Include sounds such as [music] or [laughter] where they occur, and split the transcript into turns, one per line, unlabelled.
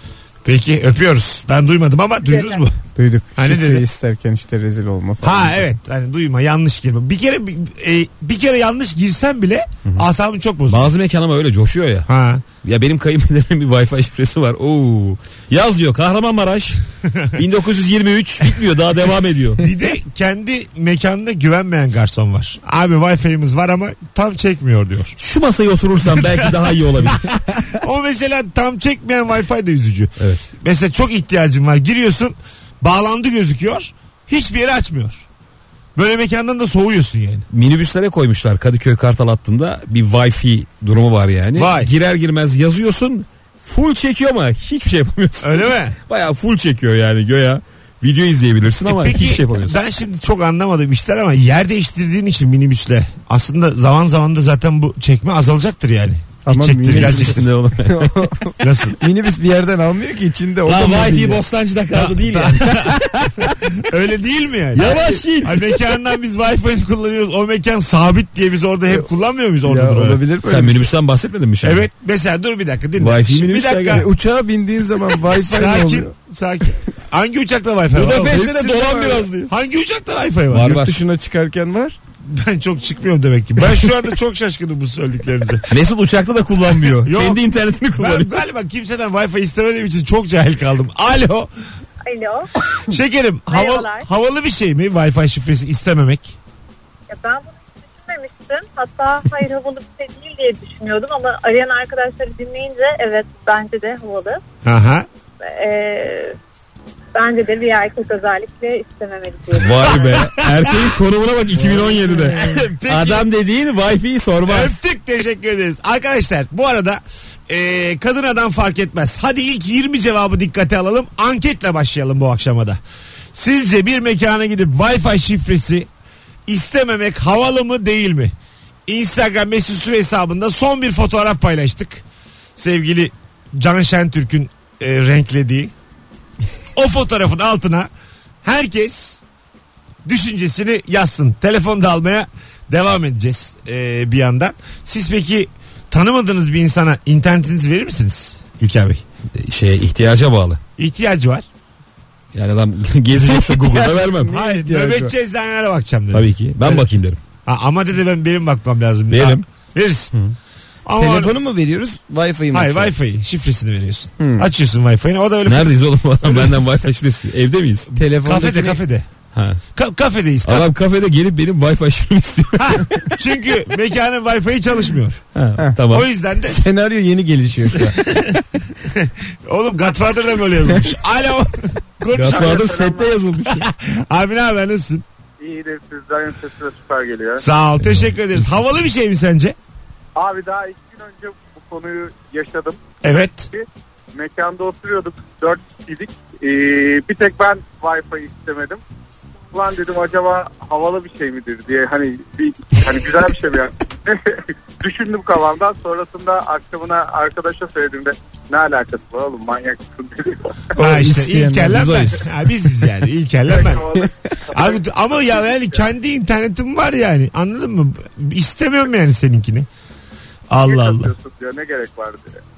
Peki öpüyoruz. Ben duymadım ama duydunuz mu?
Duyduk.
Ha, ne
Hani
Şifreyi
dedi?
isterken işte rezil olma falan.
e-
Ha evet hani duyma yanlış girme. Bir kere e, bir kere yanlış girsem bile asabım çok bozulur.
Bazı mekan ama öyle coşuyor ya.
Ha.
Ya benim kayınpederimin bir Wi-Fi şifresi var. Oo. Yaz
[laughs]
diyor Kahramanmaraş 1923 bitmiyor daha devam ediyor.
Bir de kendi mekanına güvenmeyen garson var. Abi Wi-Fi'miz var ama tam çekmiyor diyor.
Şu masaya oturursam belki daha
[laughs]
iyi olabilir.
O mesela tam çekmeyen Wi-Fi de üzücü.
Evet.
Mesela çok ihtiyacın var. Giriyorsun bağlandı gözüküyor. Hiçbir yeri açmıyor. Böyle mekandan da soğuyorsun yani.
Minibüslere koymuşlar Kadıköy Kartal hattında bir Wi-Fi durumu var yani.
Vay.
Girer girmez yazıyorsun full çekiyor ama hiçbir şey yapamıyorsun.
Öyle mi?
Baya full çekiyor yani göya. Video izleyebilirsin ama
E Peki
hiçbir şey yapamıyorsun.
ben şimdi çok anlamadım işler ama yer değiştirdiğin için minibüsle aslında zaman zaman da zaten bu çekme azalacaktır yani.
Ama
çektir,
minibüs-
gel çektir.
İçinde
[laughs]
olan.
Nasıl?
minibüs bir yerden almıyor ki içinde. o da
Lan
mobilya.
Wi-Fi Bostancı'da kaldı değil yani.
Öyle değil mi yani?
Yavaş git.
Ay mekandan biz Wi-Fi'ni kullanıyoruz. O mekan sabit diye biz orada hep kullanmıyor muyuz orada?
Ya,
durarak?
olabilir böyle
Sen
bir şey.
minibüsten bahsetmedin mi şimdi?
Evet mesela dur bir dakika dinle.
Wi-Fi
Şimdi bir
minibüsler
dakika.
geldi.
Uçağa
[laughs]
bindiğin zaman Wi-Fi ne
Sakin
oluyor?
sakin. Hangi uçakta Wi-Fi var?
Burada
oğlum?
5 sene dolan biraz diye.
Hangi uçakta Wi-Fi var?
Var.
Yurt dışına çıkarken var.
Ben çok çıkmıyorum demek ki. Ben şu anda çok şaşkınım bu
[laughs]
söylediklerinize.
Mesut uçakta da kullanmıyor.
Yok.
Kendi internetini
Ben
kullanıyor.
galiba kimseden Wi-Fi istemediğim için çok cahil kaldım. Alo.
Alo.
Şekerim hava,
Merhabalar.
havalı bir şey mi Wi-Fi şifresi istememek?
Ya ben bunu hiç düşünmemiştim. Hatta hayır havalı bir şey değil diye düşünüyordum ama arayan arkadaşları dinleyince evet bence de havalı.
Aha.
Ee, bence de bir erkek özellikle istememeli diyorum.
[laughs]
Vay be. Erkeğin konumuna bak 2017'de.
Peki.
Adam dediğin Wi-Fi'yi sormaz.
Öptük teşekkür ederiz. Arkadaşlar bu arada e, kadın adam fark etmez. Hadi ilk 20 cevabı dikkate alalım. Anketle başlayalım bu akşamada. Sizce bir mekana gidip Wi-Fi şifresi istememek havalı mı değil mi? Instagram mesut süre hesabında son bir fotoğraf paylaştık. Sevgili Can Şentürk'ün e, renklediği. O fotoğrafın altına herkes düşüncesini yazsın. Telefon da almaya devam edeceğiz e, bir yandan. Siz peki tanımadığınız bir insana internetinizi verir misiniz İlker Bey?
Şeye Şey, ihtiyaca bağlı.
İhtiyacı var.
Yani adam [laughs] gezecekse
[laughs]
Google'da vermem.
Hayır
ihtiyacı
nöbetçi eczanelere bakacağım dedi.
Tabii ki. Ben
Evet.
bakayım derim.
Ha, ama dedi ben benim bakmam lazım.
Verelim.
Ha, verirsin. Ama
Telefonu mu veriyoruz? Wi-Fi mi?
Hayır
açıyoruz?
Wi-Fi şifresini veriyorsun. Açıyorsun Wi-Fi'ni o da öyle
Neredeyiz oğlum? [laughs] Adam benden Wi-Fi şifresi. Evde miyiz?
Telefondakini-
kafede kafede.
Ha.
Ka- kafedeyiz. Ka-
Adam kafede gelip benim Wi-Fi şifremi istiyor.
Ha, çünkü mekanın Wi-Fi'yi çalışmıyor.
Ha, tamam.
O yüzden de
Senaryo yeni gelişiyor
[laughs]
şu an.
oğlum Godfather'da böyle yazılmış. Alo. Konuşalım.
Godfather sette yazılmış.
[laughs] Abi ne haber nasılsın?
İyidir sizden sesi de süper geliyor.
Sağ ol teşekkür ederiz. Havalı bir şey mi sence?
Abi daha iki gün önce bu konuyu yaşadım.
Evet.
Mekanda oturuyorduk. Dört kişiydik. Ee, bir tek ben Wi-Fi istemedim. Ulan dedim acaba havalı bir şey midir diye hani bir, hani güzel bir şey mi yani? [laughs] Düşündüm kafamdan sonrasında akşamına arkadaşa söylediğimde ne alakası var oğlum manyak mısın dedi.
Ha işte
isteyenler,
İlker'le
biz
ben.
oyuz.
Ha, biziz yani İlker'le
[laughs]
ben.
şey
Abi, ama ya yani kendi internetim var yani anladın mı? İstemiyorum yani seninkini. Allah Allah.
Diyor, ne gerek var diye.